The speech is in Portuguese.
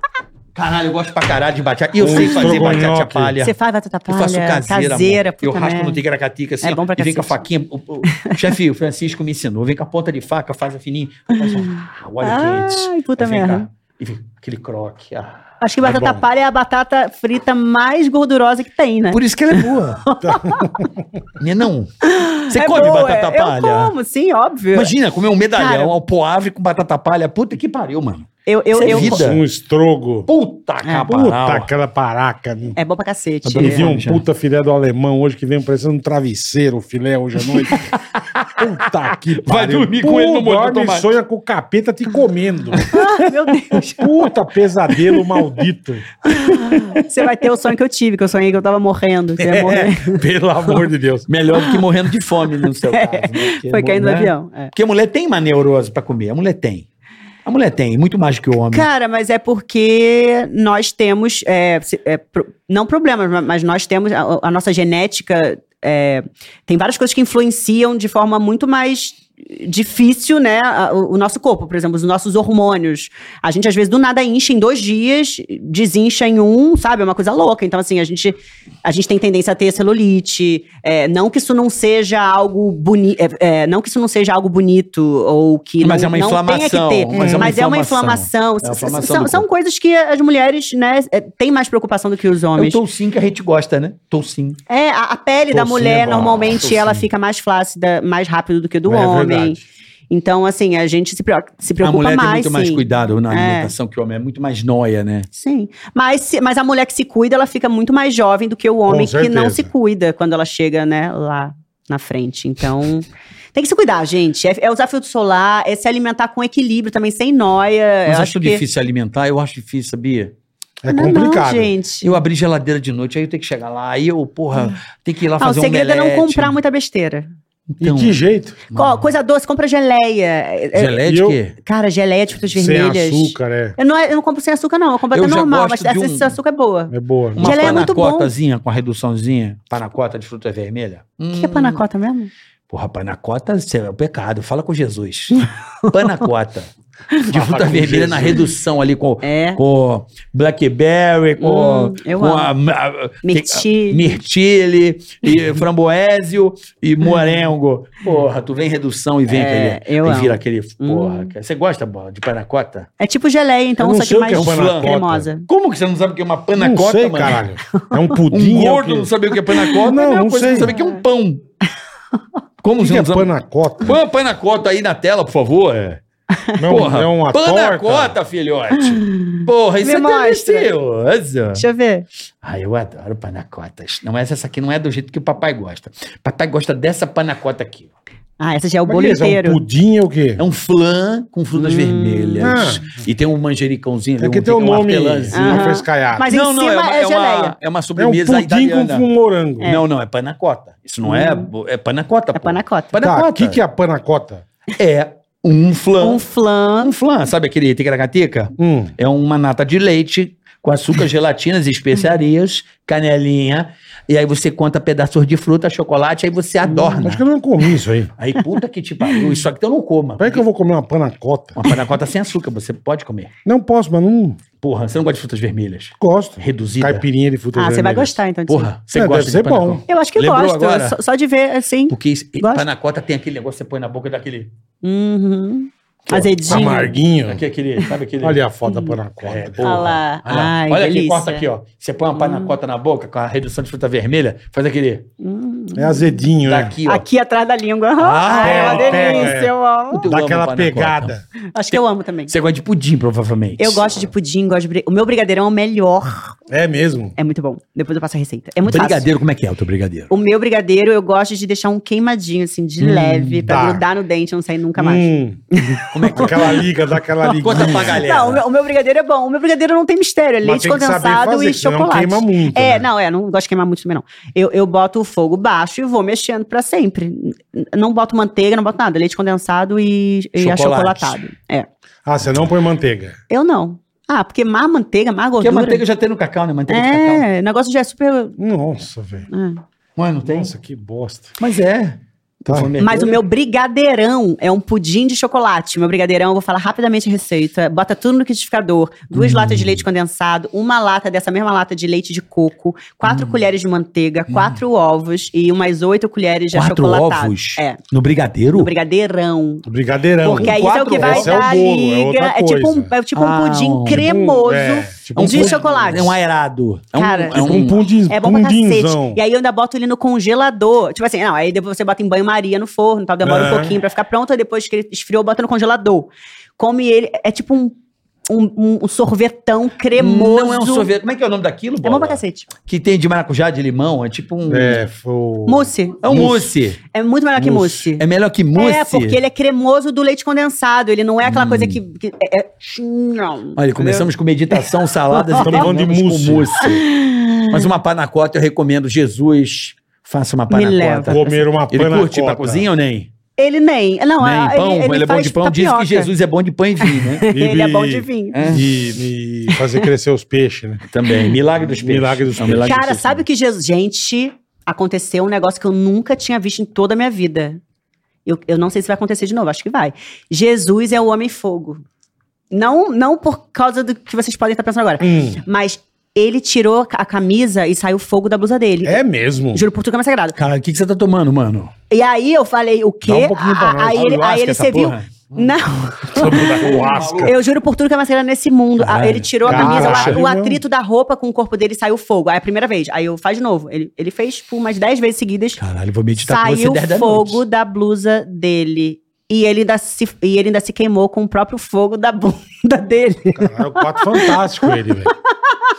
Caralho, eu gosto pra caralho de bachata. E eu Um sei fazer estrogonofe. bachata palha. Você faz batata Eu palha, faço caseira, caseira amor. Eu puta raspo no merda. ticaracatica assim, É bom pra ó, e vem com a cacete. faquinha. O, o- o chefe, o Francisco me ensinou. Vem com a ponta de faca, faz a fininha. Faz um, o óleo quente. Ai, puta Aí vem merda. cá, E vem aquele croque. ah. Acho que batata bom. palha é a batata frita mais gordurosa que tem, né? Por isso que ela é boa. Né, Não. Você É come boa, batata é. Eu palha? como, sim, óbvio. Imagina comer um Cara. medalhão, ao poavre com batata palha. Puta que pariu, mano. Eu, eu, Isso é eu, vida. Um estrogo. Puta que Puta, pariu. aquela paraca. né? É bom pra cacete. Eu vi um já. puta filé do alemão hoje que vem parecendo um travesseiro, o filé hoje à noite. puta que pariu. Vai dormir com Pô, ele no molho de dorme e tomate. sonha com o capeta te comendo. Ah, meu Deus. puta pesadelo maldito. Você vai ter o sonho que eu tive, que eu sonhei que eu tava morrendo. que eu É. ia morrer. Pelo amor de Deus. Melhor do que morrendo de fome, no seu caso. né? Porque, É, Foi caindo né? no avião. é. Porque a mulher tem uma neurose pra comer. A mulher tem. A mulher tem, muito mais que o homem. Cara, mas é porque nós temos, é, se- é, pro- não problemas, ma- mas nós temos, a, a nossa genética, é, tem várias coisas que influenciam de forma muito mais difícil, né, a- o, o nosso corpo, por exemplo, os nossos hormônios. A gente, às vezes, do nada incha em dois dias, desincha em um, sabe, é uma coisa louca. Então, assim, a gente, a gente tem tendência a ter celulite, é, não que isso não seja algo bonito, não que isso não seja algo bonito ou que Mas é não, uma não tenha que inflamação, ter, mas é uma inflamação. inflamação. É uma S- s- inflamação são, do são corpo. coisas que as mulheres, né, é, têm mais preocupação do que os É o homens. toucinho que a gente gosta, né? Toucinho. É, a, a pele Toucinho é da mulher bom, normalmente toucinho. ela fica mais flácida, mais rápido do que do É homem. verdade. Então, assim, a gente se, preo- se A preocupa mulher mais. tem muito mais sim. cuidado na É. alimentação que o homem. É muito mais noia, né? Sim. Mas, se- mas a mulher que se cuida, ela fica muito mais jovem do que o homem que certeza. não se cuida quando ela chega, né, lá na frente. Então, tem que se cuidar, gente. É, é usar filtro solar, é se alimentar com equilíbrio também, sem noia. Mas É, eu acho, acho que... difícil alimentar, eu acho difícil, sabia? É Não, complicado. Não, gente. Eu abri geladeira de noite, aí eu tenho que chegar lá, aí eu, porra, tenho que ir lá Ah, o fazer um segredo é não omelete. comprar muita besteira. Então, E que jeito? Co- coisa doce, compra geleia. É- é- Geleia de eu- quê? Cara, geleia de frutas Sem vermelhas. açúcar, é. Eu não, eu não compro sem açúcar, não. Eu compro Eu até já normal, mas gosto essa de um- sem açúcar é boa. É boa. Uma Geleia é muito bom. panacotazinha com a reduçãozinha. Panacota de fruta vermelha. Hum. O que é panacota mesmo? Porra, panacota isso é o pecado. Fala com Jesus. panacota. De Fala fruta com vermelha Jesus. na redução ali com, É. com blackberry, com, Hum, eu com amo. a, a- Mirtille. mirtile, e framboésio e morango. Porra, tu vem redução e vem É, aquele. eu e amo. Hum. vira aquele. Porra. cara. Você gosta bola, de panacota? É tipo geleia, Eu então, não só que sei o que é mais panacota. cremosa. Como que você não sabe o que é uma Não panacota, sei, mano? caralho. É um Um pudim. é o gordo quê? não sabe o que é panacota, Não, é a mesma não coisa que sei. saber que é um pão. Como O que você que é não sabe? panacota? Põe a panacota aí na tela, por favor. É. Não, Porra, é uma torta. panacota, filhote. Porra, isso Me é mostra. delicioso. Deixa eu ver. Ah, eu adoro panacotas. Não, mas essa aqui não é do jeito que o papai gosta. Papai gosta dessa panacota aqui. ó. Ah, essa já é o Mas bolo que isso, inteiro. É um pudim é o quê? É um flan com Hum. frutas vermelhas. E tem um manjericãozinho ali. Ah. É que um- tem o um nome hortelãzinho. Aham. afrescaiado. Mas em cima uma, é uma, geleia. é uma É um sobremesa pudim italiana. com Hum. um morango. Não, não, é panacota. Isso não é... É panacota, É panacota. Tá, o Panacota. que, que é a panacota? É um flan. Um flan. Um flan, sabe aquele ticaracateca? Hum. É uma nata de leite com açúcar, gelatinas, especiarias, canelinha. E aí você conta pedaços de fruta, chocolate, aí você adorna. Acho que eu não comi isso aí. Aí puta que te pariu, isso aqui tu não coma. Como é que eu vou comer uma panacota? Uma panacota sem açúcar, você pode comer. Não posso, mas não Porra, você não gosta de frutas vermelhas? gosto. Reduzida? Caipirinha de frutas Ah, você vai vermelhas. gostar, então, disso. Porra, você É, gosta deve ser panacota? bom. Eu acho que Lembrou gosto. agora? Só, só de ver, assim. Porque isso- e Gosto. panacota tem aquele negócio que você põe na boca daquele... Uhum. Azedinho. Amarguinho. Aqui, aquele sabe aquele... Olha a foto da panacota. É, Hum. Olha lá. Olha, lá. Ai, Olha aqui, delícia. corta aqui, ó. Você põe uma panacota na boca com a redução de fruta vermelha, faz aquele... Hum. É azedinho, né? Daqui, ó. Aqui atrás da língua. Ah, Ai, é uma pega, delícia, é. eu amo. Puta, eu Dá amo aquela panacota. pegada. Acho que eu amo também. Você gosta de pudim, provavelmente. Eu gosto de pudim, gosto de... bri- O meu brigadeirão é o melhor. É mesmo. É muito bom. Depois eu passo a receita. É muito fácil. brigadeiro, como é que é o teu brigadeiro? O meu brigadeiro, eu gosto de deixar um queimadinho, assim, de leve, pra tá. grudar no dente e não sair nunca mais. Hum, tá, Como é que aquela liga, dá aquela liga. Não, o meu, o meu brigadeiro é bom. O meu brigadeiro não tem mistério. É leite condensado e Não chocolate. queima muito. é, né? não, é, não gosto de queimar muito também, não. Eu, eu boto o fogo baixo e vou mexendo pra sempre. N- Não boto manteiga, não boto nada. Leite condensado e, e Chocolate. achocolatado. É. Ah, você não põe manteiga. Eu não. Ah, porque má manteiga, má Porque gordura. a manteiga já tem no cacau, né? Manteiga de cacau. É, o negócio já é super. Nossa, velho. Ué, não tem? Nossa, que bosta. Mas é. Tá. Mas o meu brigadeirão é um pudim de chocolate. Meu brigadeirão, eu vou falar rapidamente a receita. Bota tudo no liquidificador. Duas latas de leite condensado, uma lata dessa mesma lata de leite de coco, quatro colheres de manteiga, quatro ovos e umas oito colheres de Quatro achocolatado. ovos? É, No brigadeiro? no brigadeirão. Brigadeirão. Porque aí isso é o quatro que vai ovos. dar Esse é o bolo, é liga. outra É, tipo um, coisa. é tipo um Ah, pudim um- cremoso É, tipo um de pudim. chocolate. É um aerado. É um, Cara, é Um um, pudim, É bom pra cacete. pundinzão. E aí eu ainda boto ele no congelador. Tipo assim, não, aí depois você bota em banho-maria no forno, tal, demora É. um pouquinho pra ficar pronto, aí depois que ele esfriou, bota no congelador. Come ele, é tipo um, um, um sorvetão cremoso. Não é um sorvete. Como é que é o nome daquilo? É bom pra Bola? cacete. que tem de maracujá, de limão. É tipo um. É, fo- Mousse. É um mousse. É muito melhor que mousse. É melhor que mousse. Hum. É, porque ele é cremoso do leite condensado. Ele não é aquela coisa que. que é, é- não. Olha, começamos com meditação, saladas e Estamos falando de terminamos com mousse. Mas uma panacota eu recomendo. Jesus, faça uma panacota. leva. Comer uma Ele panacota. curte ir pra cozinha ou nem? Ele nem. Não, nem é- pão? ele, ele é bom faz de pão. Diz tapioca. que Jesus é bom de pão e vinho, né? E- Ele é bom de vinho. É. E, e fazer crescer os peixes, né? Também. Milagre dos peixes. Milagre dos É um milagre Cara, dos sabe o que Jesus. Gente, aconteceu um negócio que eu nunca tinha visto em toda a minha vida. Eu, eu não sei se vai acontecer de novo, acho que vai. Jesus é o homem-fogo. Não, não por causa do que vocês podem estar pensando agora, Hum. mas ele tirou a camisa e saiu fogo da blusa dele. É mesmo. Juro por tudo que é mais sagrado. Cara, o que, que você tá tomando, mano? E aí eu falei, o quê? Dá um pouquinho pra Ah, nós. aí ele, Ayahuasca, aí ele essa serviu. porra? Não, Ayahuasca. eu juro por tudo que é mais sagrado nesse mundo. Ah, Caralho. ele tirou a Caralho. camisa, lá, o Caralho. atrito da roupa com o corpo dele saiu fogo. Aí a primeira vez. Aí eu faz de novo. Ele, ele fez por umas 10 vezes seguidas. Caralho, vou meditar tá com você saiu 10 da fogo noite. da blusa dele. E ele, ainda se, e ele ainda se queimou com o próprio fogo da bunda dele. Caralho, É o quatro fantástico ele, velho.